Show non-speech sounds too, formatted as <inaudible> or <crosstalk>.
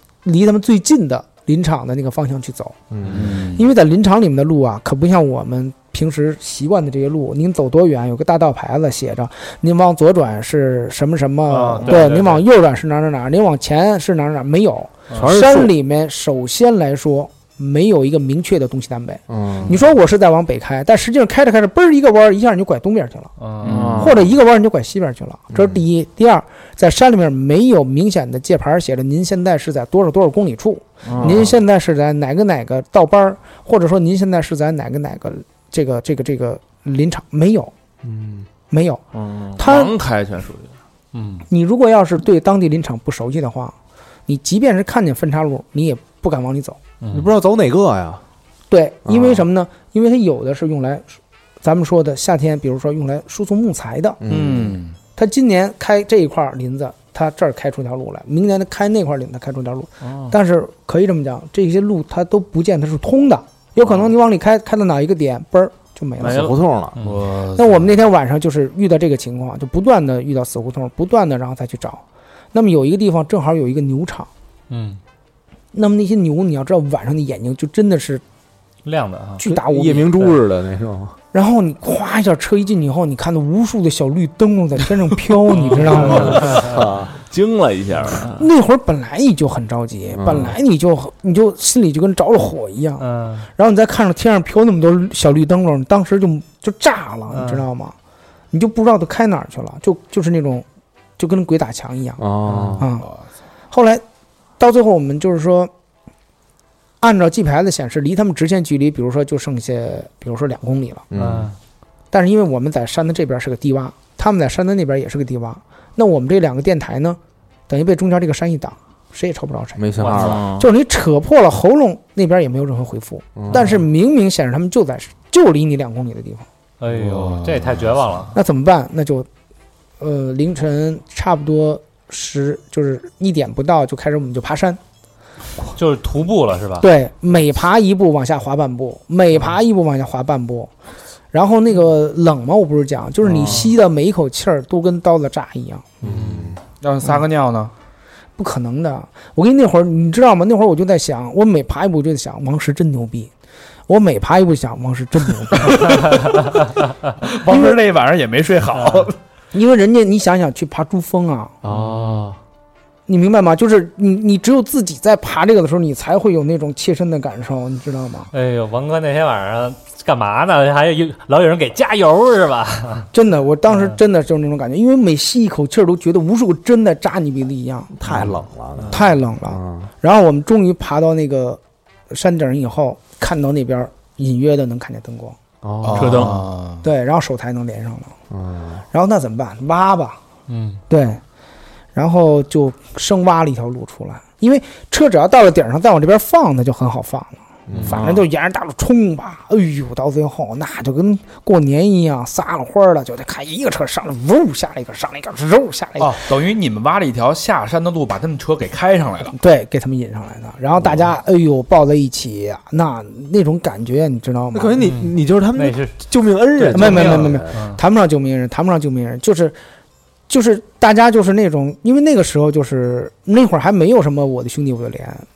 离他们最近的林场的那个方向去走。嗯因为在林场里面的路啊，可不像我们平时习惯的这些路。您走多远，有个大道牌子写着，您往左转是什么什么，啊对对对对您往右转是哪儿哪儿哪儿，您往前是哪儿哪儿哪儿，没有。全是山树，里面首先来说，没有一个明确的东西南北。嗯，你说我是在往北开，但实际上开着开着，嘣儿一个弯儿，一下你就拐东边去了，嗯或者一个弯儿你就拐西边去了。这是第一。第二，在山里面没有明显的界牌儿写着您现在是在多少多少公里处。您现在是在哪个哪个倒班儿，或者说您现在是在哪个哪个这个这个这个林场？没有，嗯，没有。嗯他盲开全属于嗯你如果要是对当地林场不熟悉的话，你即便是看见分岔路，你也不敢往里走。你不知道走哪个呀？对，啊因为什么呢？因为它有的是用来，咱们说的夏天，比如说用来输送木材的。嗯它今年开这一块林子，它这儿开出条路来；明年它开那块林子，它开出条路。但是可以这么讲，这些路它都不见它是通的，有可能你往里开，开到哪一个点，嘣儿就没了。小胡同了，我那我们那天晚上就是遇到这个情况，就不断的遇到死胡同，不断的然后再去找。那么有一个地方正好有一个牛场，嗯，那么那些牛你要知道晚上你眼睛就真的是亮的啊，巨大无夜比，明珠似的那种，然后你咵一下车一进去以后，你看到无数的小绿灯笼在天上 <laughs> 飘，你知道吗？啊惊了一下，那会儿本来你就很着急，嗯本来你就你就心里就跟着了火一样，嗯，然后你再看着天上飘那么多小绿灯笼，你当时就就炸了，嗯你知道吗？你就不知道都开哪儿去了，就就是那种就跟鬼打墙一样。哦，嗯啊、后来到最后，我们就是说，按照 GPS 的显示，离他们直线距离，比如说就剩下，比如说两公里了。嗯，但是因为我们在山的这边是个低洼，他们在山的那边也是个低洼。那我们这两个电台呢，等于被中间这个山一挡，谁也抽不着谁。没信号了，啊啊就是你扯破了喉咙那边也没有任何回复，但是明明显示他们就在就离你两公里的地方，哎呦，这也太绝望了。那怎么办？那就，呃，凌晨差不多十就是一点不到就开始我们就爬山，就是徒步了是吧？对，每爬一步往下滑半步，每爬一步往下滑半步。然后那个冷嘛，我不是讲，就是你吸的每一口气儿都跟刀子扎一样，要是撒个尿呢？不可能的。我跟你那会儿，你知道吗？那会儿我就在想，我每爬一步我就在想，王石真牛逼。我每爬一步想，王石真牛逼，王石那晚上也没睡好，因为人家你想想去爬珠峰啊，哦，你明白吗？就是你你只有自己在爬这个的时候，你才会有那种切身的感受，你知道吗？哎呦，王哥那天晚上干嘛呢？还有老有人给加油是吧？真的，我当嗯时真的就是那种感觉，因为每吸一口气儿都觉得无数个针在扎你鼻子一样，嗯嗯太冷了，太冷了。啊，然后我们终于爬到那个山顶以后，看到那边儿隐约的能看见灯光，啊哦车灯灯，对，然后手台能连上了，嗯然后那怎么办？挖吧，嗯，对，然后就生挖了一条路出来，因为车只要到了顶上，再往这边放，那就很好放了。反正就沿着大路冲吧，哎呦，到最后那就跟过年一样，撒了欢儿了，就得看一个车上来，呜下来一个，上来一个，呜下来一啊个，哦，等于你们挖了一条下山的路，把他们车给开上来了。对，给他们引上来的。然后大哦家哎呦抱在一起呀，那那种感觉你知道吗那？可是你嗯你就是他们那的是救命恩人，没没没没没，嗯谈不上救命人，谈不上救命人，就是就是大家就是那种，因为那个时候就是那会儿还没有什么我的兄弟我的连，